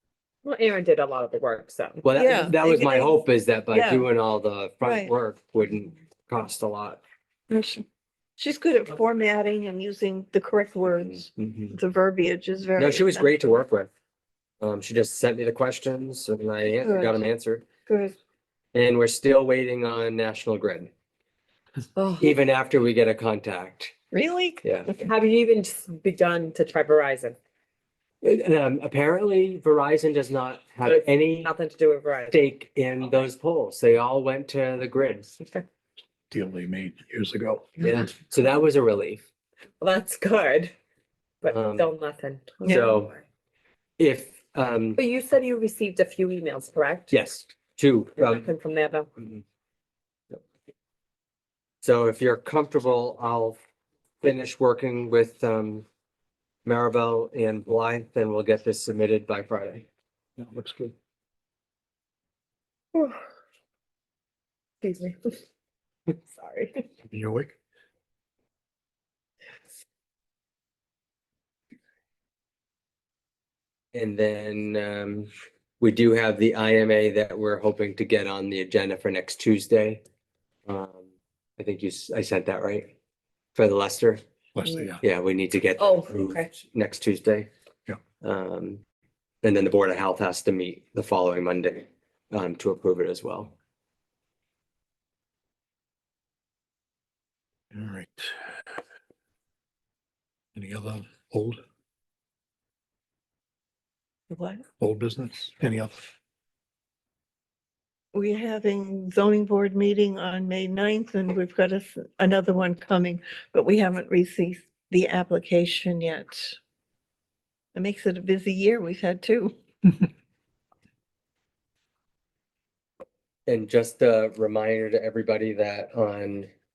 Well, Aaron did a lot of the work, so. Well, Yeah, that, that was my okay. hope is that by Yeah. doing all the front Right. work wouldn't cost a lot. She's good at formatting and using the correct words. Mhm. The verbiage is very. No, she was great to work with. Um, she just sent me the questions and I an- got Good. them answered. Good. And we're still waiting on National Grid, Oh, even after we get a contact. Really? Yeah. Have you even just begun to try Verizon? And, um, apparently Verizon does not have Good. any Nothing to do with Verizon. stake in those polls. They all went to the grid. Okay, Deal they made years ago. Yeah. So that was a relief. Well, that's good, but Um, still nothing. Yeah. So if, um, But you said you received a few emails, correct? yes, two, um, Nothing from there though. Mhm. Yep. So if you're comfortable, I'll finish working with um Maribel and Blythe, and we'll get this submitted by Friday. Yeah, looks good. Excuse me. Sorry. You awake? And then um we do have the IMA that we're hoping to get on the agenda for next Tuesday. Um, I think you, s- I sent that right? For the Lester? Leslie, yeah. Yeah, we need to get. that Oh, approved okay. Next Tuesday. Yeah. Um, and then the Board of Health has to meet the following Monday, um, to approve it as well. All right. Any other old, What? old business? Any other? We're having zoning board meeting on May 9th and we've got a s another one coming, but we haven't received the application yet. It makes it a busy year. We've had two. And just a reminder to everybody that on